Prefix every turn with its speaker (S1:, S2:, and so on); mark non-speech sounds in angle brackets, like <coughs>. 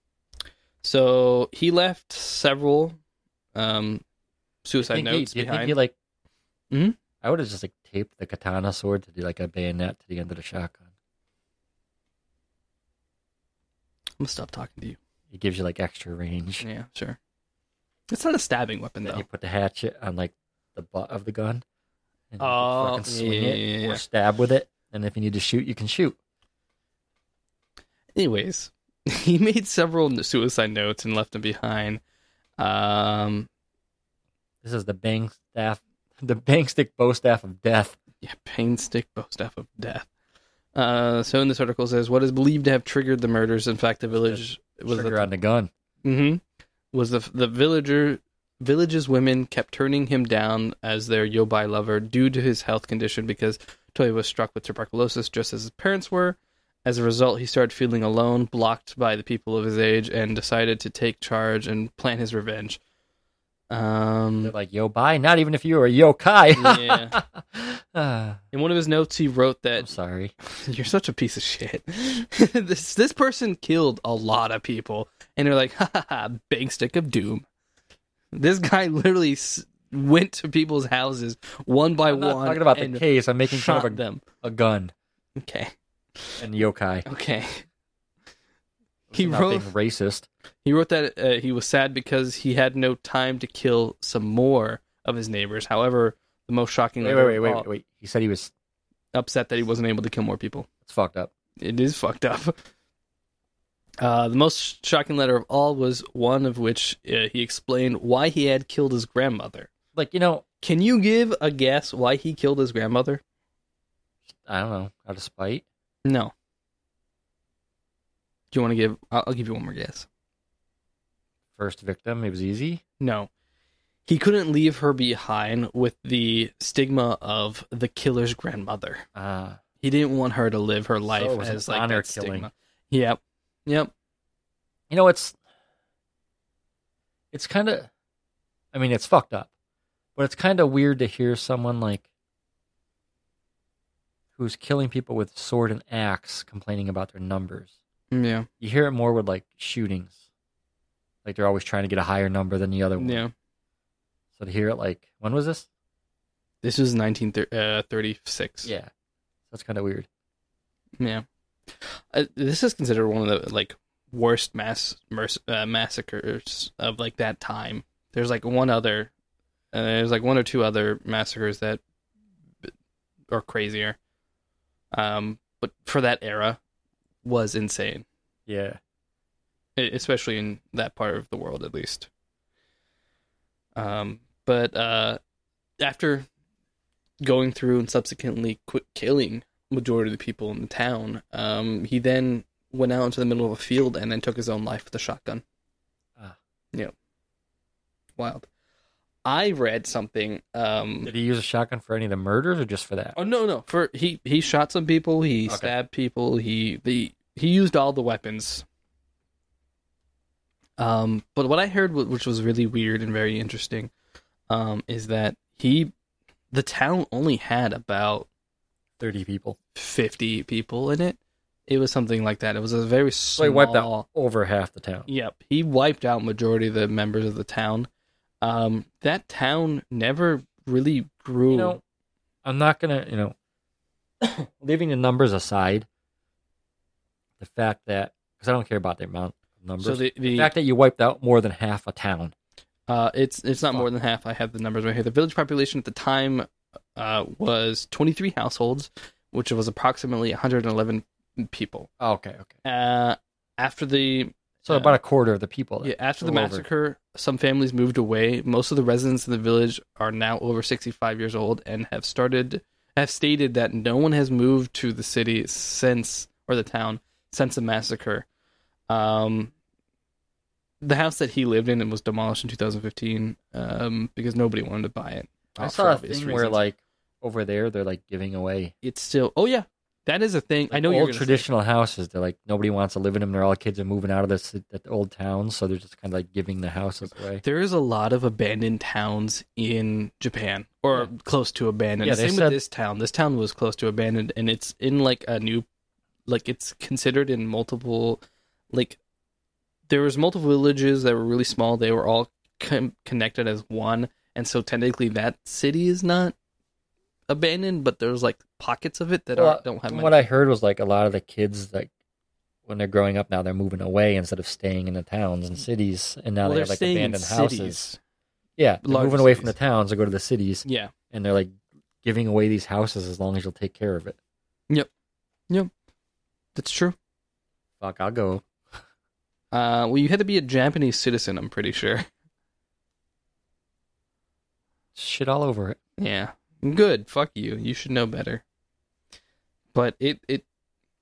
S1: So he left several um suicide
S2: think
S1: notes
S2: he, you
S1: behind.
S2: Think he like?
S1: Mhm.
S2: I would have just like taped the katana sword to do like a bayonet to the end of the shotgun.
S1: I'm gonna stop talking to you.
S2: It gives you like extra range.
S1: Yeah, sure. It's not a stabbing weapon
S2: And then
S1: though.
S2: you put the hatchet on like the butt of the gun. And you can
S1: Oh,
S2: fucking swing
S1: yeah,
S2: it
S1: yeah, yeah.
S2: or stab with it. And if you need to shoot, you can shoot.
S1: Anyways, <laughs> he made several n- suicide notes and left them behind. Um,
S2: This is the bang staff, <laughs> the bang stick bow staff of death.
S1: yeah, pain stick bow staff of death. Uh, so in this article says what is believed to have triggered the murders. In fact, the village was
S2: trigger
S1: the
S2: on the gun.
S1: hmm Was the the villager village's women kept turning him down as their yobai lover due to his health condition because Toya was struck with tuberculosis just as his parents were. As a result, he started feeling alone, blocked by the people of his age, and decided to take charge and plan his revenge.
S2: <laughs>
S1: Um,
S2: They're like yo bye, not even if you were yo kai. <laughs>
S1: Yeah.
S2: Ah,
S1: in one of his notes, he wrote
S2: I'm
S1: that
S2: sorry.
S1: you're such a piece of shit. <laughs> this this person killed a lot of people, and they're like, <laughs> ha ha ha, bank stick of doom. This guy literally s- went to people's houses one by
S2: I'm not
S1: one.
S2: talking about the
S1: and
S2: case. I'm making fun
S1: shot
S2: of a,
S1: them.
S2: a gun
S1: Okay,
S2: and yokai. <laughs>
S1: okay. <laughs> He
S2: I'm not
S1: wrote-
S2: being racist.
S1: He wrote that uh, he was sad because he had no time to kill some more of his neighbors. However, the most shocking uh,
S2: Wait, wait, wait, wait, wait, wait. He said he was.
S1: upset that he wasn't able to kill more people.
S2: It's fucked up.
S1: It is fucked up. Uh, the most shocking letter of all was one of which uh, he explained why he had killed his grandmother.
S2: Like you know,
S1: Can you give a guess why he killed his grandmother?
S2: I don't know. Out of spite.
S1: No. Do you want to give? I'll, I'll give you one more guess.
S2: First victim. It was easy.
S1: No. He couldn't leave her behind with the stigma of the killer's grandmother.
S2: Uh,
S1: He didn't want her to live her life
S2: it was an
S1: as like
S2: honor
S1: that
S2: killing.
S1: stigma. Yep. Yep.
S2: you know, it's. It's kind of. I mean, it's fucked up, but it's kind of weird to hear someone like. Who's killing people with sword and axe complaining about their numbers?
S1: Yeah.
S2: You hear it more with like shootings, like they're always trying to get a higher number than the other one.
S1: Yeah.
S2: So to hear it like, when was this?
S1: This was uh, 1936.
S2: Yeah, that's kind of weird.
S1: Yeah. Uh, this is considered one of the like worst mass merc- uh, massacres of like that time. There's like one other uh, there's like one or two other massacres that b- are crazier. Um but for that era was insane,
S2: Yeah,
S1: e- especially in that part of the world at least. Um but uh after going through and subsequently quit killing majority of the people in the town, um, he then went out into the middle of a field and then took his own life with a shotgun.
S2: Ah.
S1: Yeah. Wild. I read something. Um,
S2: did he use a shotgun for any of the murders or just for that?
S1: oh no, no. For he he shot some people. He
S2: Okay.
S1: stabbed people. He the he used all the weapons. Um, but what I heard, wh- which was really weird and very interesting, um, is that he, the town only had about
S2: Thirty people.
S1: 50 people in it. It was something like that. It was a very
S2: So
S1: small.
S2: he wiped out over half the town.
S1: Yep, he wiped out majority of the members of the town. Um, that town never really grew.
S2: You know, I'm not gonna, you know, <coughs> leaving the numbers aside, the fact that because I don't care about the amount of numbers,
S1: so the,
S2: the
S1: the
S2: fact that you wiped out more than half a town.
S1: uh, it's it's not more than half. I have the numbers right here. The village population at the time uh, was 23 households, which was approximately 111 people.
S2: Oh, okay, okay.
S1: Uh, after the
S2: So
S1: Yeah.
S2: about a quarter of the people. There.
S1: Yeah, after the
S2: All over.
S1: massacre, some families moved away. Most of the residents in the village are now over 65 years old and have started have stated that no one has moved to the city since or the town since the massacre. Um the house that he lived in and was demolished in 2015 um, because nobody wanted to buy it.
S2: I
S1: uh,
S2: saw
S1: for
S2: a thing
S1: obvious
S2: where
S1: reasons.
S2: like over there they're like giving away.
S1: it's still. Oh yeah, that is a thing. I
S2: like,
S1: know
S2: old
S1: you're gonna say-
S2: traditional houses. They're like nobody wants to live in them. They're all kids are moving out of the, ci- the old towns, so they're just kind of like giving the houses away.
S1: There is a lot of abandoned towns in Japan, or close to abandoned.
S2: Yeah, they
S1: Same with
S2: said-
S1: this town. This town was close to abandoned, and it's in like a new, like it's considered in multiple, like there was multiple villages that were really small. They were all con- connected as one, and so technically that city is not abandoned, but there's like pockets of it that
S2: Well,
S1: are, don't have.
S2: From
S1: Many.
S2: what I heard was like a lot of the kids like when they're growing up now they're moving away instead of staying in the towns and cities, and now
S1: Hmm. well,
S2: they
S1: they're
S2: have like
S1: staying in
S2: abandoned houses.
S1: cities.
S2: Yeah, they're
S1: Larger
S2: moving away from the
S1: cities.
S2: towns to go to the cities,
S1: Yeah,
S2: and they're like giving away these houses as long as you'll take care of it.
S1: that's true.
S2: Fuck, I'll go.
S1: Uh, well, you had to be a Japanese citizen. I'm pretty sure.
S2: Shit all over it.
S1: Yeah. Good. Fuck you. You should know better. But it it